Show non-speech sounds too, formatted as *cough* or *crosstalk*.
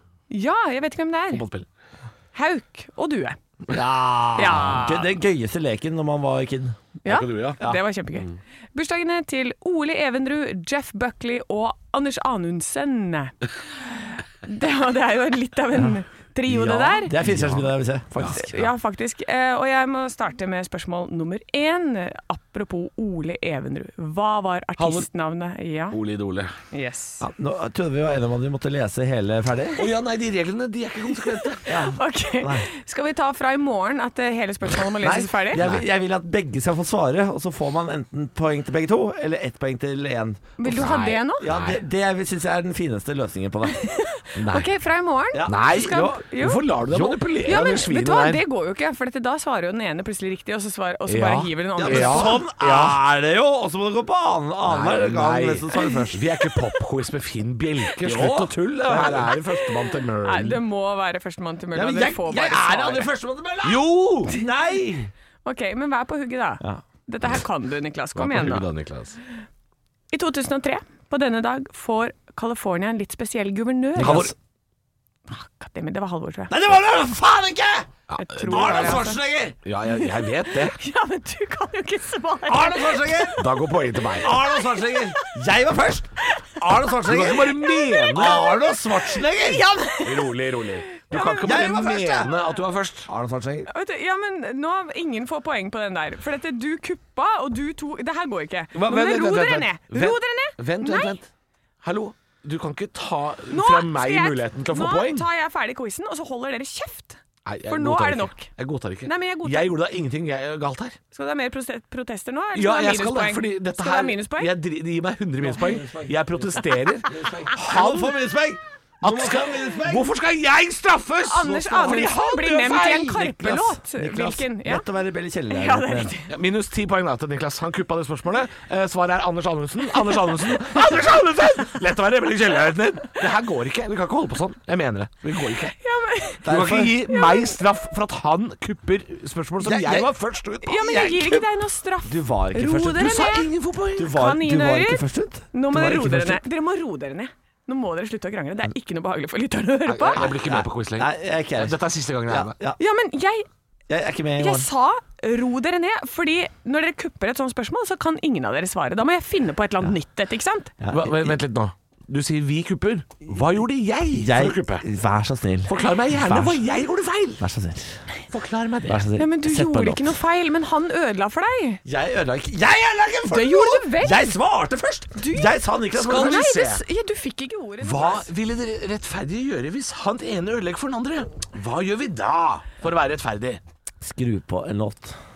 Ja, jeg vet ikke hvem det er. Fotballspiller. Hauk og due. Ja. Ja. Det, det gøyeste leken når man var kid. Ja, Ikke du, ja? det var kjempegøy. Mm. Bursdagene til Ole Evenrud, Jeff Buckley og Anders Anundsen. Det, og det er jo litt av en trio, det der. Det er firestjernersmiddag jeg vil se, faktisk. Ja, faktisk. Eh, Og jeg må starte med spørsmål nummer én. Apropos Ole Evenrud. Hva var artistnavnet? Ja. Ole Idole. Å Yes. Ja, nå trodde vi var enige om at vi måtte lese hele ferdig. ja, nei, de reglene de er ikke konsekvente. *laughs* Ok. Skal vi ta fra i morgen at eh, hele spørsmålet må Nei, leses ferdig? jeg, vil- jeg vil at begge skal få svare, og så får man enten poeng til begge to, eller ett poeng til én. Vil du ha det nå? Ja, det, det syns jeg er den fineste løsningen på det. Ok, fra i morgen. Ja. Nei, Skal- jo. jo. hvorfor lar du deg manipulere Ja, av men det vet svinet du hva, der? det går jo ikke, for dette, da svarer jo den ene plutselig riktig, og så, svarer, og så Ja. bare hiver den Ja, andre. men Ja. sånn Ja. er det jo! Og så må det gå på annen- annenhver gang. hvem som svarer først. Vi er ikke popquiz med Finn Bjelke. Slutt å tulle. Det her er førstemann til Nei, mølen. det må være førstemann til mølla. Ja, men Dere jeg, får jeg bare er svare. aldri førstemann til mølla! Jo! Nei! Ok, men vær på hugget, da. Ja. Dette her kan du, Niklas. Kom Hva på igjen, huet nå. da, Niklas? I 2003, på denne dag, får California en litt spesiell guvernør. Halvor. Fuck, det- men Det var Halvor, tror jeg. Nei, det var det faen ikke! jeg tror Arne det, altså. Schwarzenegger! Ja, jeg, jeg vet det. Ja, men du kan jo ikke svare! Arne Schwarzenegger! Da går poenget til meg. Arne Schwarzenegger! Jeg var først! Arne Schwarzenegger! Du kan ikke bare mene Arne Schwarzenegger! Ja, men, Rolig, rolig. Du kan ikke jeg bare var først, jeg. mene at du var først. Arne Schwarzenegger. vet du, ja, men nå Ingen får poeng på den der. For dette du kuppa, og du to Det her går ikke. Nå Hva- må vent, du ro vent, vent, dere vent. ned! Vent, Ro dere ned! Vent, Nei. vent, vent. Hallo. Du kan ikke ta Nå fra skal meg jeg- muligheten til å få nå poeng. Nå tar jeg ferdig quizen, og så holder dere kjeft. Nei, jeg for nå godtar er det ikke. nok. Jeg godtar ikke. Nei, men jeg godtar- gjorde da ingenting jeg, galt her. Skal det ha mer prote- protester nå? Eller Ja, skal det ha jeg skal det, minuspoeng? fordi dette skal det her ha minuspoeng? jeg dri- Det gir meg 100 minuspoeng. Jeg *laughs* protesterer. Han Han får minuspoeng! at skal, Hvorfor skal jeg straffes?! Anders Fordi han Anundsen blir gjør nevnt i en feil. Karpe-låt. Hvilken? Ja. Lett å være Belle Kjellere. ja, det er riktig. Ja, Minus ti poeng da til Niklas. Han kuppa det spørsmålet. Eh, svaret er Anders Anundsen. Anders Anundsen! Anders Anundsen! Lett å være rebell i kjellerhøyden din. Det her går ikke. Vi kan ikke holde på sånn. Jeg mener det. Det går ikke. Ja, *laughs* men, Du kan ikke gi meg straff for at han kupper spørsmål som Jeg- jeg, jeg- var først ut på. ja, men jeg gir ikke deg noe straff. Du var ikke Ro først ut. dere Du sa ned. Ingen får poeng. Du var, du var Kaninører. ikke først ut. Nå Du må var dere ro ikke dere først ut. ned. Dere må roe dere ned. Nå må dere slutte å krangle. Det er ikke noe behagelig for lytterne å høre Jeg, på. jeg blir ikke med på quiz Nei, lenger. jeg er ikke her. Dette er siste gangen jeg Ja, er med. ja. Ja, men jeg, Jeg er ikke med i jeg morgen. sa ro dere ned, fordi når dere kupper et sånt spørsmål, så kan ingen av dere svare. Da må jeg finne på et eller annet nytt et, ikke sant? Hva, vent vent litt nå. Du sier vi kupper. Hva gjorde jeg, for å kuppe? Jeg, vær så snill. Forklar meg gjerne Vær- hva jeg gjorde feil! Vær så snill. Forklar meg Vær så snill. Ja, men du Sett på en gjorde låt. ikke noe feil, men han ødela for deg. Jeg ødela ikke Jeg ødela ikke for Det gjorde du vel. Jeg svarte først! Jeg sa Niklas Skal var vi Nei, først. det, se. ja, du fikk ikke ordet. Hva ville det rettferdige gjøre hvis han ene ødelegger for den andre? Hva gjør vi da for å være rettferdig? Skru på en låt.